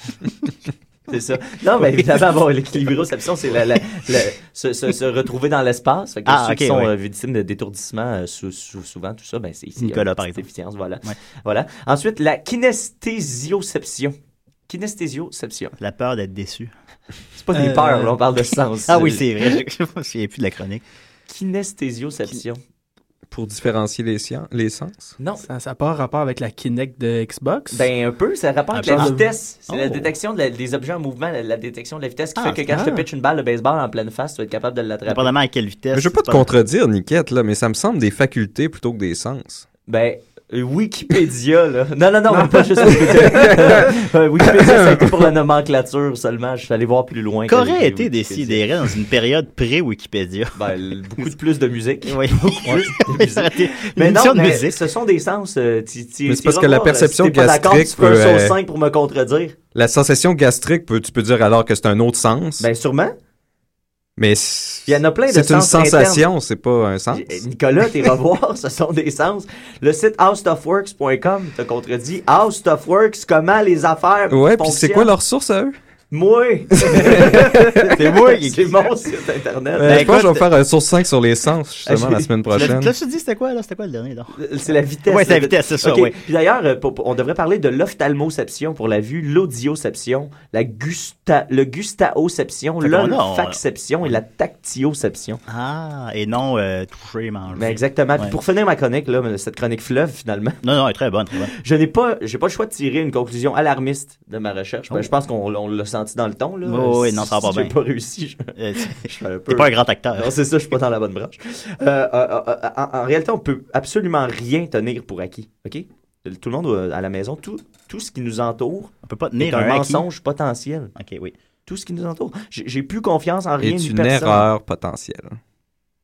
C'est ça. Non, mais évidemment, bon, l'équilibrioception, c'est la, la- la- se, se- se retrouver dans l'espace. Fait que Ah, ceux qui ok, sont ouais. euh, victimes de détourdissement euh, sou- sou- souvent, tout ça, ben, c'est ici. Nicolas, par exemple. Efficience, voilà. Ouais. voilà. Ensuite, la kinesthésioception. Kinesthésioception. La peur d'être déçu. C'est pas des Euh, peurs, là, on parle de sens. Ah oui, c'est vrai. Je me souviens plus de la chronique. Kinesthésioception. Pour différencier les, scien- les sens. Non, Ça n'a pas rapport avec la Kinect de Xbox. Ben un peu, ça rapporte Un avec la peu. vitesse. C'est la Oh. détection de la- des objets en mouvement, la, la détection de la vitesse qui Ah, fait que quand je ah. te pitche une balle de baseball en pleine face, tu vas être capable de l'attraper. Dépendamment à quelle vitesse. Mais je veux pas te c'est contredire, Niquette, là, mais ça me semble des facultés plutôt que des sens. Ben, euh, Wikipédia, là. Non, non, non, pas juste Wikipédia. Euh, Wikipédia, ça a été pour la nomenclature seulement. Je suis allé voir plus loin. que Qu'aurait les- été des Wikipédia. sidérés dans une période pré-Wikipédia? Ben, l- beaucoup de plus de musique. Oui. Ouais, de musique. Ça aurait été Mais une non, émission de mais musique. ce sont des sens. euh, tu- tu- Mais c'est tu parce iras que la voir, euh, si perception t'es pas d'accord, gastrique Tu peux un peut, saut euh, 5 pour me contredire. La sensation gastrique, peut- tu peux dire alors que c'est un autre sens, Ben, sûrement. mais Il y en a plein de c'est une sens internes. sensation, c'est pas un sens. Eh, Nicolas, t'es revoir, ce sont des sens. Le site howstuffworks.com te contredit. How Stuff Works, comment les affaires Ouais, puis fonctionnent. c'est quoi leur source à eux? Moi! C'est moi qui- c'est mon site internet. Euh, je pense que je vais écoute, faire un source 5 sur les sens, justement, je- la semaine Tu l'as- prochaine. tu l'as-tu dit, c'était quoi, là? C'était quoi le dernier, là? Ben, C'est la vitesse. Ouais, c'est la vitesse, c'est ça, Ok. ouais. Puis d'ailleurs, euh, pour- pour- on devrait parler de l'ophtalmoception pour la vue, l'audioception, la gusta, le gustaoception, Fait qu'on a- on- l'olfaception et la tactioception. Ah, et non euh, toucher, manger. Ben, exactement. Puis Ouais. pour finir ma chronique, là, cette chronique fleuve, finalement, Non, non, elle est très bonne, très bonne. Je n'ai pas, j'ai pas le choix de tirer une conclusion alarmiste de ma recherche. Ben, Oh. Je pense qu'on on l'a senti dans le ton. Là. Oui, oui, non, ça va Si pas j'ai bien. pas réussi. Je, Euh, je suis un peu. T'es pas un grand acteur. Euh, Non, c'est ça, je suis pas dans la bonne branche. Euh, euh, euh, euh, en, en réalité, on peut absolument rien tenir pour acquis. Ok, tout le monde euh, à la maison, tout, tout ce qui nous entoure On peut pas est tenir un, un acquis. mensonge potentiel. Ok, oui. Tout ce qui nous entoure, j'ai j'ai plus confiance en rien est ni une personne. erreur potentielle.